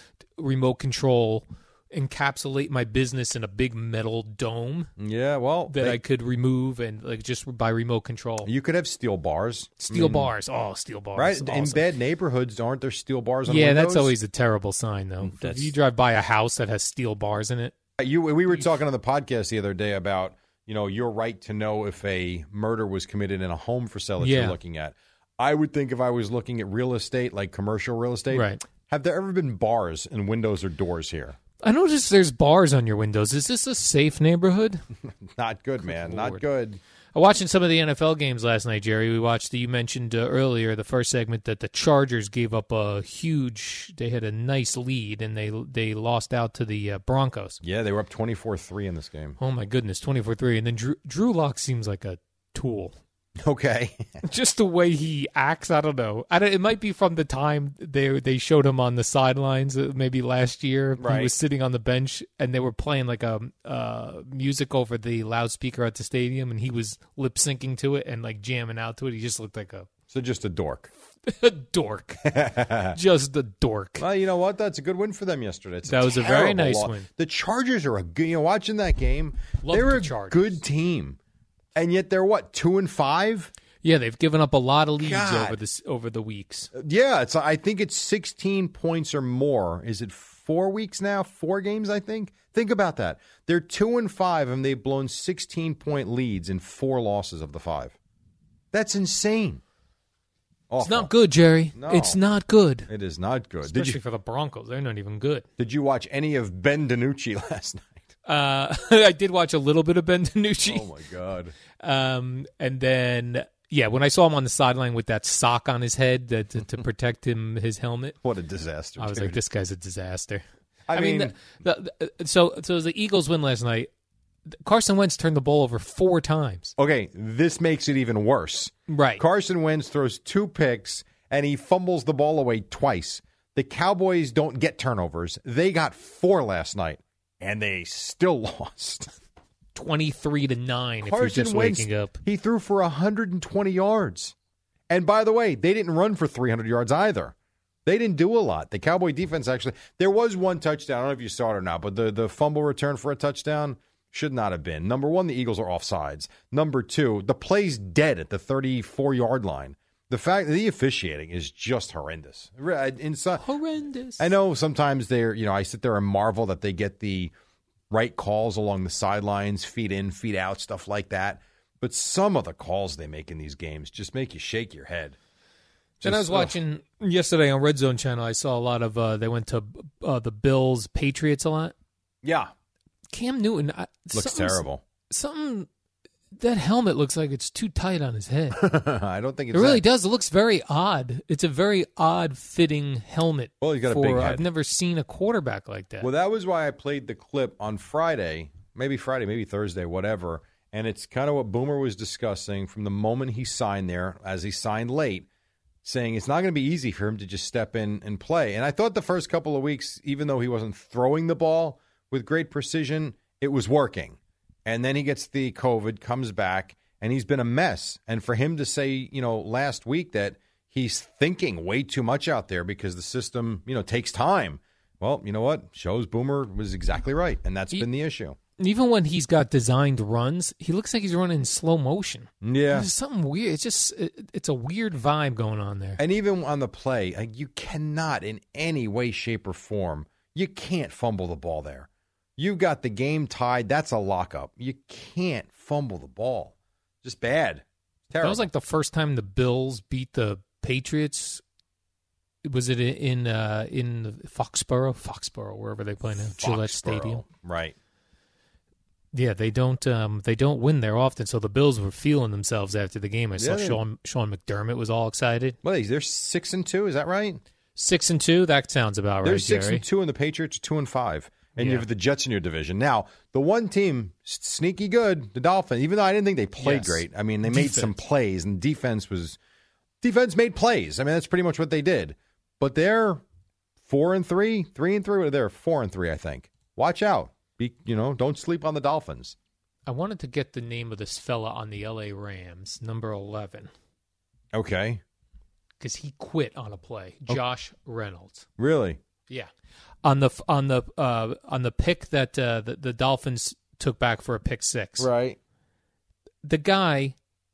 remote control encapsulate my business in a big metal dome yeah well that they- I could remove and like just by remote control. you could have steel bars steel bars. Oh, steel bars. right in Awesome. bad neighborhoods aren't there steel bars on Yeah, windows? that's always a terrible sign though. If you drive by a house that has steel bars in it, You we were talking on the podcast the other day about you know your right to know if a murder was committed in a home for sale that you're Yeah. looking at. I would think if I was looking at real estate, like commercial real estate, Right. Have there ever been bars and windows or doors here? I noticed there's bars on your windows. Is this a safe neighborhood? Not good, man. Not Lord. good. I'm watching some of the NFL games last night, Jerry. We watched the you mentioned uh, earlier the first segment that the Chargers gave up a huge. They had a nice lead and they they lost out to the uh, Broncos. Yeah, they were up twenty four three in this game. Oh my goodness, twenty four three. And then Drew Drew Lock seems like a tool. Okay, Just the way he acts, I don't know. I don't, it might be from the time they they showed him on the sidelines, uh, maybe last year. Right. He was sitting on the bench, and they were playing like a uh, music over the loudspeaker at the stadium, and he was lip syncing to it and like jamming out to it. He just looked like a, so just a dork. a dork, just a dork. Well, you know what? That's a good win for them yesterday. It's That was a very terrible nice loss. win. The Chargers are a good. You know, watching that game, Love they the were a Chargers. good team, and yet they're what two and five. Yeah, they've given up a lot of leads God. over this over the weeks. Yeah, it's. I think it's 16 points or more. Is it four weeks now? Four games, I think. Think about that. They're two and five, and they've blown 16 point leads in four losses of the five. That's insane. Awful. It's not good, Jerry. No. It's not good. It is not good. Especially Did you for the Broncos, they're not even good. Did you watch any of Ben DiNucci last night? Uh, I did watch a little bit of Ben DiNucci. Oh my god. Um, and then yeah, when I saw him on the sideline with that sock on his head that, to, to protect him his helmet, What a disaster. I was dude. like, this guy's a disaster. I mean- the, the, the- so so the Eagles win last night. Carson Wentz turned the ball over four times. okay, this makes it even worse. Right. Carson Wentz throws two picks and he fumbles the ball away twice. The Cowboys don't get turnovers. They got four last night and they still lost. Twenty three to nine. If you're Carson just Wentz, waking up, he threw for 120 yards. And by the way, they didn't run for 300 yards either. They didn't do a lot. The Cowboy defense actually, there was one touchdown. I don't know if you saw it or not, but the, the fumble return for a touchdown should not have been. Number one, the Eagles are offsides. Number two, the play's dead at the 34 yard line. The fact that the officiating is just horrendous. Re- uh, Inside, horrendous. I know sometimes they're, you know, I sit there and marvel that they get the right calls along the sidelines, feet in, feet out, stuff like that. But some of the calls they make in these games just make you shake your head. And I was Just, ugh. watching yesterday on Red Zone Channel. I saw a lot of uh, they went to uh, the Bills Patriots a lot. Yeah. Cam Newton I, Looks something's- terrible. something that helmet looks like it's too tight on his head. I don't think It it's really that. does. It looks very odd. It's a very odd fitting helmet. Well, he's got a for, uh, big head. I've never seen a quarterback like that. Well, that was why I played the clip on Friday, maybe Friday, maybe Thursday, whatever. And it's kind of what Boomer was discussing from the moment he signed there, as he signed late, saying it's not going to be easy for him to just step in and play. And I thought the first couple of weeks, even though he wasn't throwing the ball with great precision, it was working. And then he gets the COVID, comes back, and he's been a mess. And for him to say, you know, last week that he's thinking way too much out there because the system, you know, takes time. Well, you know what? Shows Boomer was exactly right, and that's He- been the issue. Even when he's got designed runs, he looks like he's running in slow motion. Yeah. There's something weird. It's just it, it's a weird vibe going on there. And even on the play, like, you cannot in any way, shape, or form, you can't fumble the ball there. You've got the game tied. That's a lockup. You can't fumble the ball. Just bad. Terrible. That was like the first time the Bills beat the Patriots. Was it in uh, in Foxborough, Foxborough, wherever they play now, Gillette Foxborough. Stadium? Right. Yeah, they don't um, they don't win there often, so the Bills were feeling themselves after the game. I saw Yeah, they- Sean Sean McDermott was all excited. Well, they're six and two. Is that right? Six and two, that sounds about they're right, six Jerry. and two, and the Patriots are two and five. And Yeah. you have the Jets in your division. Now, the one team s- sneaky good, the Dolphins. Even though I didn't think they played Yes. great, I mean they made some Defense. plays, and defense was defense made plays. I mean that's pretty much what they did. But they're four and three, three and three. What are they? Four and three, I think. Watch out. Be you know, don't sleep on the Dolphins. I wanted to get the name of this fella on the L.A. Rams, number eleven, Okay, because he quit on a play. Oh. Josh Reynolds. really? Yeah, on the f- on the uh, on the pick that uh, the, the Dolphins took back for a pick six. Right. The guy,